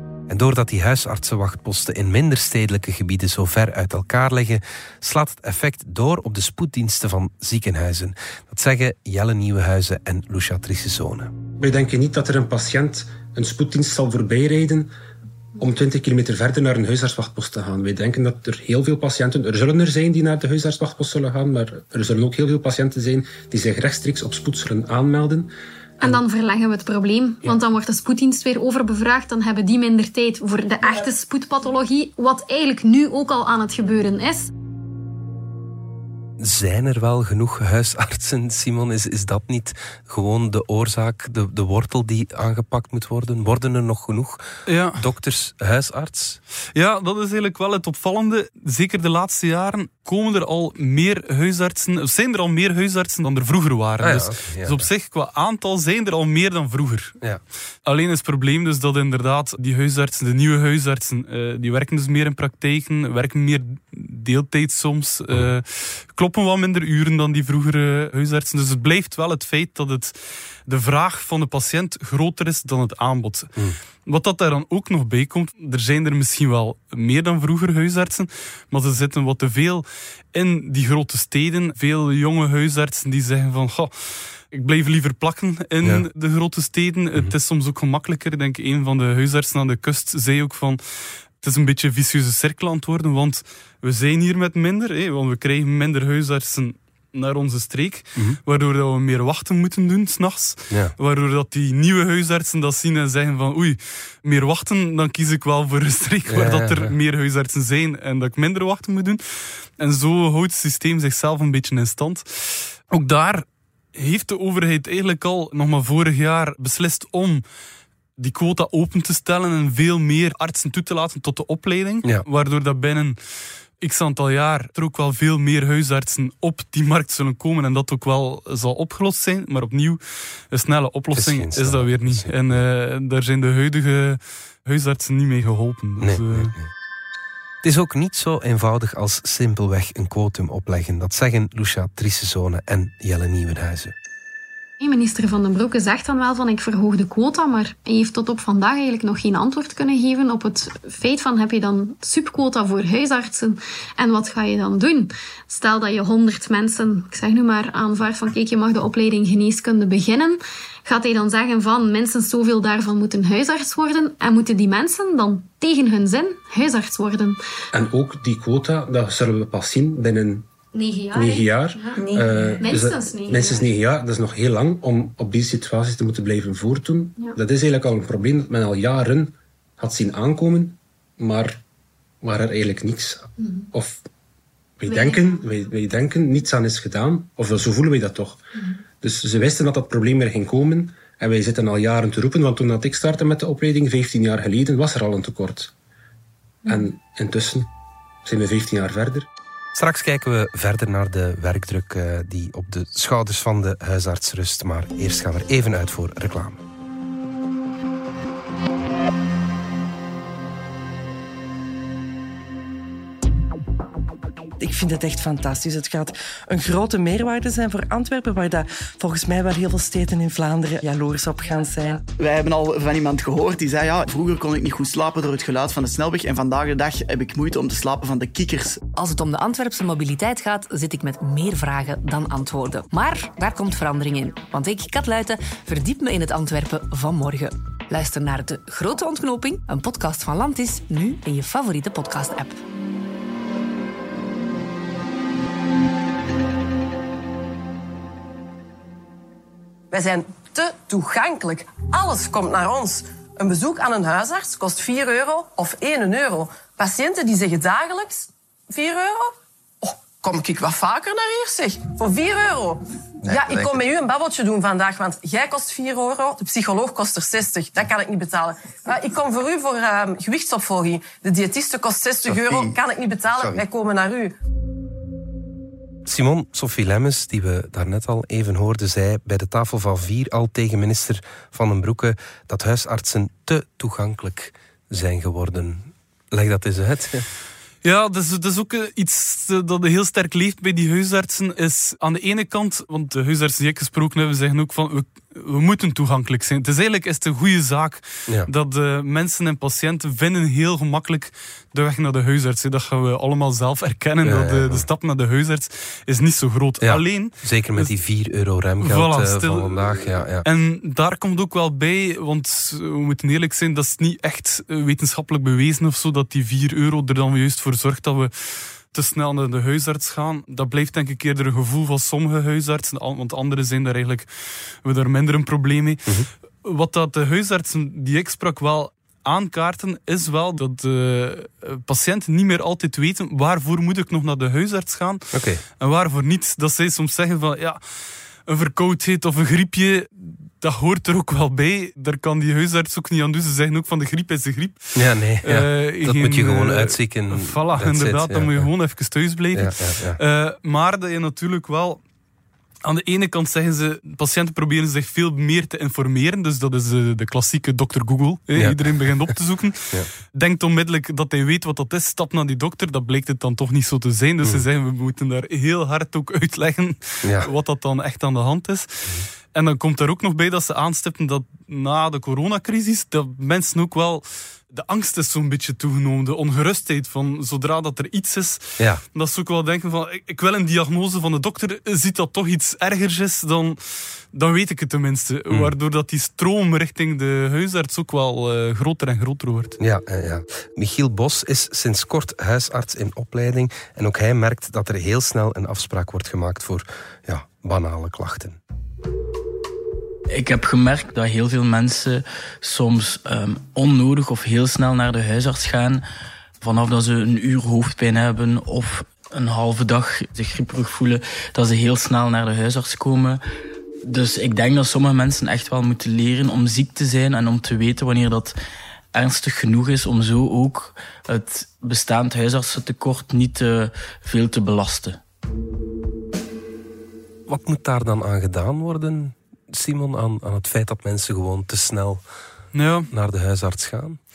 En doordat die huisartsenwachtposten in minder stedelijke gebieden zo ver uit elkaar liggen, slaat het effect door op de spoeddiensten van ziekenhuizen. Dat zeggen Jelle Nieuwenhuizen en Lucia Trissezone. Wij denken niet dat er een patiënt een spoeddienst zal voorbijrijden om 20 kilometer verder naar een huisartswachtpost te gaan. Wij denken dat er heel veel patiënten, er zullen er zijn die naar de huisartswachtpost zullen gaan, maar er zullen ook heel veel patiënten zijn die zich rechtstreeks op spoed zullen aanmelden. En dan verleggen we het probleem, want dan wordt de spoeddienst weer overbevraagd. Dan hebben die minder tijd voor de echte spoedpathologie, wat eigenlijk nu ook al aan het gebeuren is. Zijn er wel genoeg huisartsen, Simon? Is, is dat niet gewoon de oorzaak, de, de wortel die aangepakt moet worden? Worden er nog genoeg ja. dokters, huisarts? Ja, dat is eigenlijk wel het opvallende. Zeker de laatste jaren komen er al meer huisartsen, of zijn er al meer huisartsen dan er vroeger waren. Ah dus, dus, op zich, qua aantal, zijn er al meer dan vroeger. Ja. Alleen is het probleem dus dat inderdaad die huisartsen, de nieuwe huisartsen, uh, die werken dus meer in praktijken, werken meer deeltijd soms. Uh, kloppen wat minder uren dan die vroegere huisartsen. Dus het blijft wel het feit dat het, de vraag van de patiënt groter is dan het aanbod. Hmm. Wat dat daar dan ook nog bij komt, er zijn er misschien wel meer dan vroeger huisartsen, maar ze zitten wat te veel in die grote steden. Veel jonge huisartsen die zeggen van, goh, ik blijf liever plakken in de grote steden. Het hmm. is soms ook gemakkelijker. Ik denk, een van de huisartsen aan de kust zei ook van, het is een beetje een vicieuze cirkel aan het worden, want we zijn hier met minder, hè, want we krijgen minder huisartsen naar onze streek, mhm. waardoor dat we meer wachten moeten doen s'nachts. Ja. Waardoor dat die nieuwe huisartsen dat zien en zeggen van oei, meer wachten, dan kies ik wel voor een streek waar dat er meer huisartsen zijn en dat ik minder wachten moet doen. En zo houdt het systeem zichzelf een beetje in stand. Ook daar heeft de overheid eigenlijk al nog maar vorig jaar beslist om die quota open te stellen en veel meer artsen toe te laten tot de opleiding. Waardoor dat binnen x aantal jaar er ook wel veel meer huisartsen op die markt zullen komen en dat ook wel zal opgelost zijn. Maar opnieuw, een snelle oplossing is, dat weer niet. En uh, daar zijn de huidige huisartsen niet mee geholpen. Dus, nee, uh... Het is ook niet zo eenvoudig als simpelweg een quotum opleggen. Dat zeggen Lucia Trissezone en Jelle Nieuwenhuizen. Minister Van den Broeke zegt dan wel van ik verhoog de quota, maar hij heeft tot op vandaag eigenlijk nog geen antwoord kunnen geven op het feit van heb je dan subquota voor huisartsen en wat ga je dan doen? Stel dat je 100 mensen, ik zeg nu maar, aanvaardt van kijk je mag de opleiding geneeskunde beginnen, gaat hij dan zeggen van minstens zoveel daarvan moeten huisarts worden en moeten die mensen dan tegen hun zin huisarts worden? En ook die quota, dat zullen we pas zien binnen Negen jaar. Negen jaar. Uh, minstens negen Minstens negen jaar. Dat is nog heel lang om op die situatie te moeten blijven voortdoen. Dat is eigenlijk al een probleem dat men al jaren had zien aankomen, maar waar er eigenlijk niks... Mhm. Of wij, denken, wij, wij, denken, niets aan is gedaan. Of zo voelen wij dat toch. Mhm. Dus ze wisten dat dat probleem er ging komen. En wij zitten al jaren te roepen, want toen dat ik startte met de opleiding, 15 jaar geleden, was er al een tekort. Mhm. En intussen zijn we 15 jaar verder. Straks kijken we verder naar de werkdruk eh, die op de schouders van de huisarts rust. Maar eerst gaan we er even uit voor reclame. Ik vind het echt fantastisch. Het gaat een grote meerwaarde zijn voor Antwerpen, waar dat volgens mij wel heel veel steden in Vlaanderen jaloers op gaan zijn. Wij hebben al van iemand gehoord die zei, ja, vroeger kon ik niet goed slapen door het geluid van de snelweg en vandaag de dag heb ik moeite om te slapen van de kikkers. Als het om de Antwerpse mobiliteit gaat, zit ik met meer vragen dan antwoorden. Maar daar komt verandering in. Want ik, Kat Luiten, verdiep me in het Antwerpen van morgen. Luister naar De Grote Ontknoping, een podcast van Landis, nu in je favoriete podcast-app. Wij zijn te toegankelijk. Alles komt naar ons. Een bezoek aan een huisarts kost 4 euro of 1 euro. Patiënten die zeggen dagelijks 4 euro? Oh, kom ik wat vaker naar hier, zeg. Voor 4 euro. ja, ik kom met u een babbeltje doen vandaag, want jij kost 4 euro, de psycholoog kost er 60. Dat kan ik niet betalen. Maar ik kom voor u voor uh, gewichtsopvolging. De diëtiste kost 60 Sophie. euro, kan ik niet betalen. Sorry. Wij komen naar u. Simon, Sophie Lemmens, die we daarnet al even hoorden, zei bij de tafel van vier al tegen minister Van den Broeke dat huisartsen te toegankelijk zijn geworden. Leg dat eens uit. Ja, dat is ook eh, iets eh, dat heel sterk leeft bij die huisartsen. Is aan de ene kant, want de huisartsen die ik gesproken heb, zeggen ook van we moeten toegankelijk zijn. Het is eigenlijk is het een goede zaak Ja. dat eh, mensen en patiënten vinden heel gemakkelijk de weg naar de huisarts. hè. Dat gaan we allemaal zelf erkennen. Ja, dat de, de stap naar de huisarts is niet zo groot. Alleen, Zeker met die 4 euro remgeld Voilà, eh, stil- van vandaag. Ja, ja. En daar komt ook wel bij, want we moeten eerlijk zijn, dat is niet echt eh, wetenschappelijk bewezen of zo, dat die 4 euro er dan juist voor zorgt dat we te snel naar de huisarts gaan. Dat blijft denk ik eerder een gevoel van sommige huisartsen, want anderen zijn daar eigenlijk, we daar minder een probleem mee. Wat dat de huisartsen die ik sprak wel aankaarten, is wel dat de eh, patiënten niet meer altijd weten waarvoor moet ik nog naar de huisarts gaan Oké. en waarvoor niet. Dat zij soms zeggen van ja, een verkoudheid of een griepje, dat hoort er ook wel bij. Daar kan die huisarts ook niet aan doen. Ze zeggen ook van de griep is de griep. Ja, nee. Ja. Eh, dat geen, moet je gewoon eh, uitzieken. Voilà, inderdaad. Dan Ja, moet je gewoon even thuis blijven. Eh, maar dat je natuurlijk wel... Aan de ene kant zeggen ze, patiënten proberen zich veel meer te informeren. Dus dat is de klassieke dokter Google. Ja. Iedereen begint op te zoeken. Ja. Denkt onmiddellijk dat hij weet wat dat is. Stap naar die dokter. Dat blijkt het dan toch niet zo te zijn. Dus ze zeggen, we moeten daar heel hard ook uitleggen Mm. Ja. wat dat dan echt aan de hand is. En dan komt er ook nog bij dat ze aanstippen dat na de coronacrisis, dat mensen ook wel... De angst is zo'n beetje toegenomen. De ongerustheid van zodra dat er iets is, Ja. dat ze ook wel denken van, ik, ik wil een diagnose van de dokter, ziet dat toch iets ergers is, dan, dan weet ik het tenminste. Hmm. Waardoor dat die stroom richting de huisarts ook wel eh, groter en groter wordt. Ja, ja, ja. Michiel Bos is sinds kort huisarts in opleiding. En ook hij merkt dat er heel snel een afspraak wordt gemaakt voor ja, banale klachten. Ik heb gemerkt dat heel veel mensen soms ehm, onnodig of heel snel naar de huisarts gaan. Vanaf dat ze een uur hoofdpijn hebben of een halve dag zich grieperig voelen, dat ze heel snel naar de huisarts komen. Dus ik denk dat sommige mensen echt wel moeten leren om ziek te zijn en om te weten wanneer dat ernstig genoeg is om zo ook het bestaand huisartsentekort niet te veel te belasten. Wat moet daar dan aan gedaan worden, Simon, aan, aan het feit dat mensen gewoon te snel Ja. naar de huisarts gaan?